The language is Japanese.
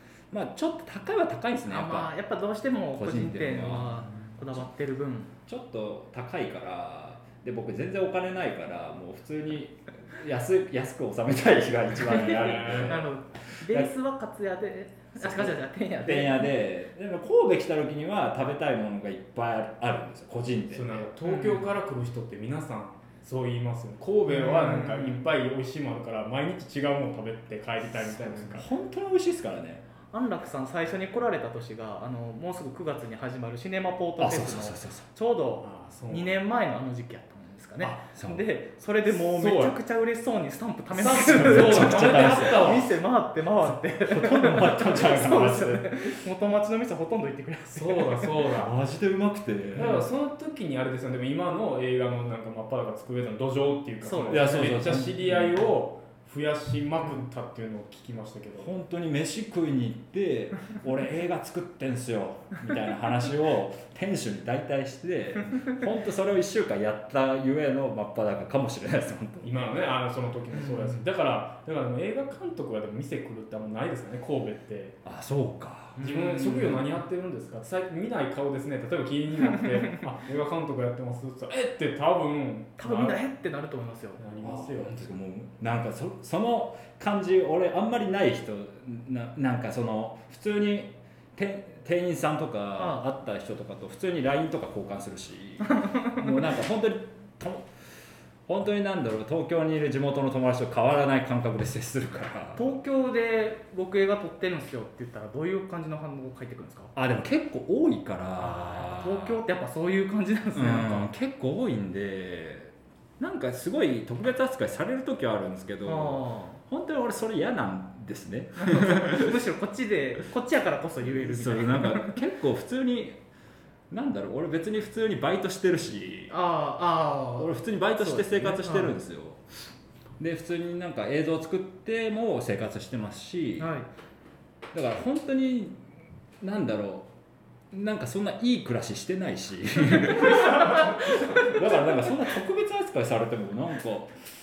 まあちょっと高いは高いですねやあっまぱあやっぱどうしても個個人人店店ははこだわってる分ちょっと高いからで僕全然お金ないからもう普通に安い安く収めたい日が一番にあるん であのベースはカツ屋であ違う違う違う天屋店で屋ででも神戸来た時には食べたいものがいっぱいあるんですよ個人そう店でなんか東京から来る人って皆さんそう言いますよね神戸はなんかいっぱい美味しいもんあるから毎日違うもの食べて帰りたいみたいななんか本当に美味しいですからね安楽さん最初に来られた年があのもうすぐ9月に始まるシネマポートフェスのうそうちょうどあそう2年前のあの時期やったもんかねあそうでそれでもうそうめちゃくちゃ嬉しそうにスタンプ貯めまスすタンプよ そう店貯めてあったわ回って回ってほとんど回ったんじゃないかそうなですよね元町の店ほとんど行ってくれま すそうだそうだマジでうまくてだからその時にあれですよねでも今の映画のなんか真っ裸つく上での土壌っていうかそうのいやそうそうめっちゃ知り合いを増やしまくったっていうのを聞きましたけど本当に飯食いに行 って「俺映画作ってんすよ」みたいな話を店主に代替 して本当それを1週間やったゆえの真っ裸かもしれないです本当に今のねあのその時もそうやしだからだからもう映画監督がでも店来るってあんまないですよね神戸ってあそうか自分職業何やってるんですか最近見ない顔ですね例えば気にな って「あ映画監督やってます」って言ったら「えっ?」て多分多分なだえってなると思いますよなりますよあ本当ですかもうなんかそその感じ俺あんまりない人ななんかその普通にて店員さんとかあ会った人とかと普通に LINE とか交換する しもうなんか本当にと本当になんだろう東京にいる地元の友達と変わらない感覚で接するから東京で僕映画撮ってるんですよって言ったらどういう感じの反応が返ってくるんですかあでも結構多いから東京ってやっぱそういう感じなんですね、なんうんか結構多いんでなんかすごい特別扱いされる時はあるんですけどあ本当に俺それ嫌なんですねーむしろこっちでこっちやからこそ言えるみたそういななんか結構普通になんだろう俺別に普通にバイトしてるしあーあ俺普通にバイトして生活してるんですよで普通になんか映像作っても生活してますしーはいだから本当になんだろうなんかそんないい暮らししてな いしだからなんかそんな特別扱いされてもなんか